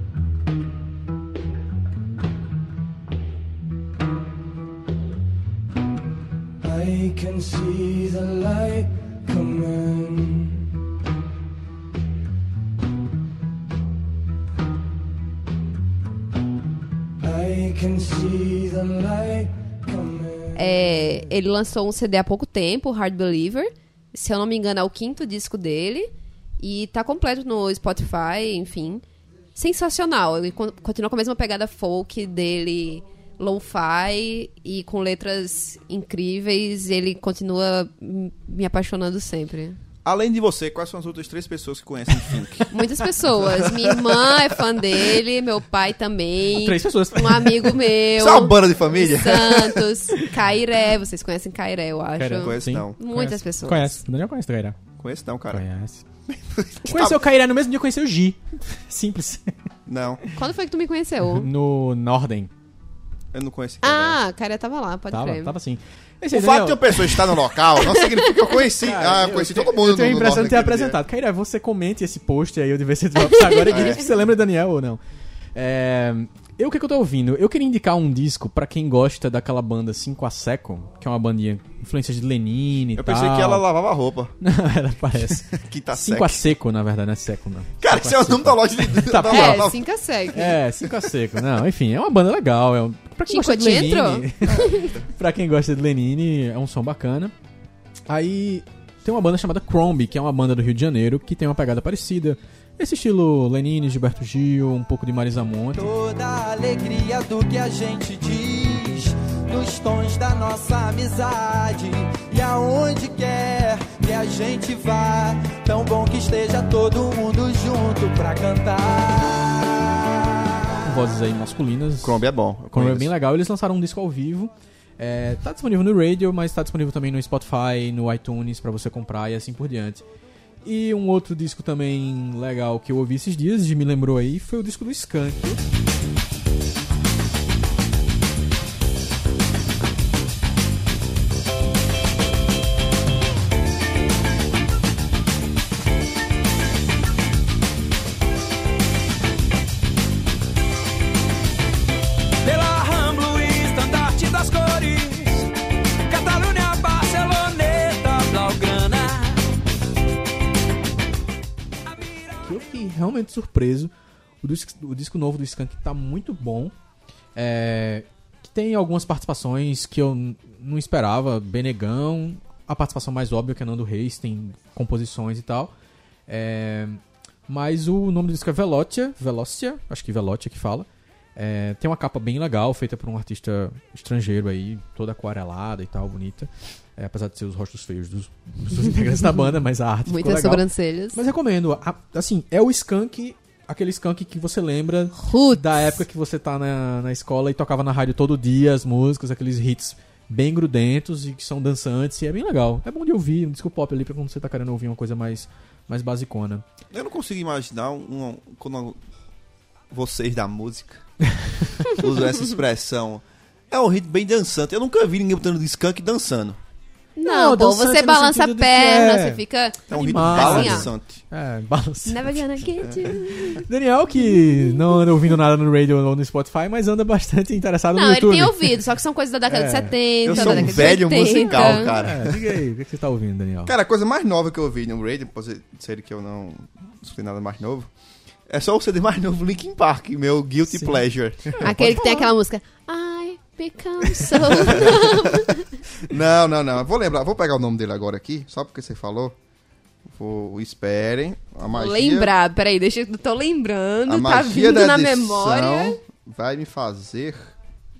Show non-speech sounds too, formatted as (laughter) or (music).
I can see the light coming. I can see the light coming. É, ele lançou um CD há pouco tempo, Hard Believer. Se eu não me engano, é o quinto disco dele. E tá completo no Spotify, enfim. Sensacional. Ele con- continua com a mesma pegada folk dele, lo-fi e com letras incríveis. Ele continua m- me apaixonando sempre. Além de você, quais são as outras três pessoas que conhecem (laughs) Fink? Muitas pessoas. Minha irmã é fã dele, meu pai também. Três pessoas. Um amigo meu. Isso é uma banda de família? Santos. Cairé. Vocês conhecem Cairé, eu acho. Cairé, Conheço Sim. não. Muitas Conhece- (laughs) pessoas. Conhece, o Daniel conhece o Kairá. Conheço não, cara. (laughs) Conhece. Conheceu o Kairá no mesmo dia que conheceu o Gi. (laughs) Simples. Não, Quando foi que tu me Uhum. conheceu? No Norden. eu não conheci. cara. ah, Cairé tava lá, pode Tava, crer. tava assim. o fato de uma pessoa estar no local não significa que eu conheci. ah, eu conheci todo mundo. Eu tenho a no- no impressão de ter norte daquele apresentado. Kaira, você comente esse post aí, eu devia ser (laughs) drops agora e É. diga se você lembra do Daniel ou não. É, eu, o que, que eu tô ouvindo? Eu queria indicar um disco pra quem gosta daquela banda 5 a Seco, que é uma bandinha influência de Lenin e dia. Eu tal. pensei que ela lavava roupa. (laughs) (laughs) Não, ela parece. Que 5 tá seco. Tá. a Seco, na verdade, não é Seco, não. Cara, Cinco isso é a o nome da loja de... Tá da bom. loja. É, cinco segue. É, 5 a seco. Não, enfim, é uma banda legal. É um... Pra quem Cinco gosta de dentro? Lenine. (laughs) pra quem gosta de Lenine, é um som bacana. Aí tem uma banda chamada Crombie, que é uma banda do Rio de Janeiro, que tem uma pegada parecida. Esse estilo Lenine, Gilberto Gil, um pouco de Marisa Monte. Toda a alegria do que a gente diz, nos tons da nossa amizade. E aonde quer que a gente vá, tão bom que esteja todo mundo junto pra cantar. Vozes aí masculinas. Crombie é bom. Crombie eu é conheço. bem legal. Eles lançaram um disco ao vivo. É, tá disponível no radio, mas tá disponível também no Spotify, no iTunes pra você comprar e assim por diante. E um outro disco também legal que eu ouvi esses dias, e me lembrou aí, foi o disco do Skank. Pela Ramblo estandarte das cores, Catalunha, Barceloneta, Blaugrana. que eu fiquei realmente surpreso. O disco, o disco novo do Skank tá muito bom. É, que tem algumas participações que eu n- não esperava. Benegão, a participação mais óbvia que é Nando Reis, tem composições e tal. É, mas o nome do disco é Velotia, Velocia, acho que Velotia que fala. É, tem uma capa bem legal, feita por um artista estrangeiro aí, toda aquarelada e tal, bonita. É, apesar de ser os rostos feios dos, dos integrantes da banda, mas a arte ficou Muitas legal. sobrancelhas. Mas recomendo. A- assim, é o skunk, aquele skunk que você lembra Roots. da época que você tá na, na escola e tocava na rádio todo dia as músicas, aqueles hits bem grudentos e que são dançantes e é bem legal. É bom de ouvir um disco pop ali pra quando você tá querendo ouvir uma coisa mais, mais basicona. Eu não consigo imaginar um, um- quando vocês da música usam essa expressão. É um ritmo bem dançante. Eu nunca vi ninguém botando de skunk dançando. Não, Não, pô, dançante você no balança sentido a de que perna, é- você fica... É um ritmo Animais. balançante. É, (laughs) balança. Never gonna get you. Daniel que não anda ouvindo nada no radio ou no Spotify, mas anda bastante (laughs) interessado Não, no ele YouTube. tem ouvido, só que são coisas da década É. de 70, Eu da sou um década de velho 80. então. musical, cara. É, diga aí, o que que você tá ouvindo, Daniel? Cara, a coisa mais nova que eu vi no Raiden, pode ser que eu não escutei nada mais novo, é só o CD mais novo, Linkin Park, meu Guilty Sim. Pleasure. Aquele que tem aquela música... I become so... numb. Não, não, não. Vou lembrar, vou pegar o nome dele agora aqui, só porque você falou. Vou- esperem. A magia, Lembrar, peraí, deixa eu. Tô lembrando, a tá magia vindo da na edição memória. vai me fazer...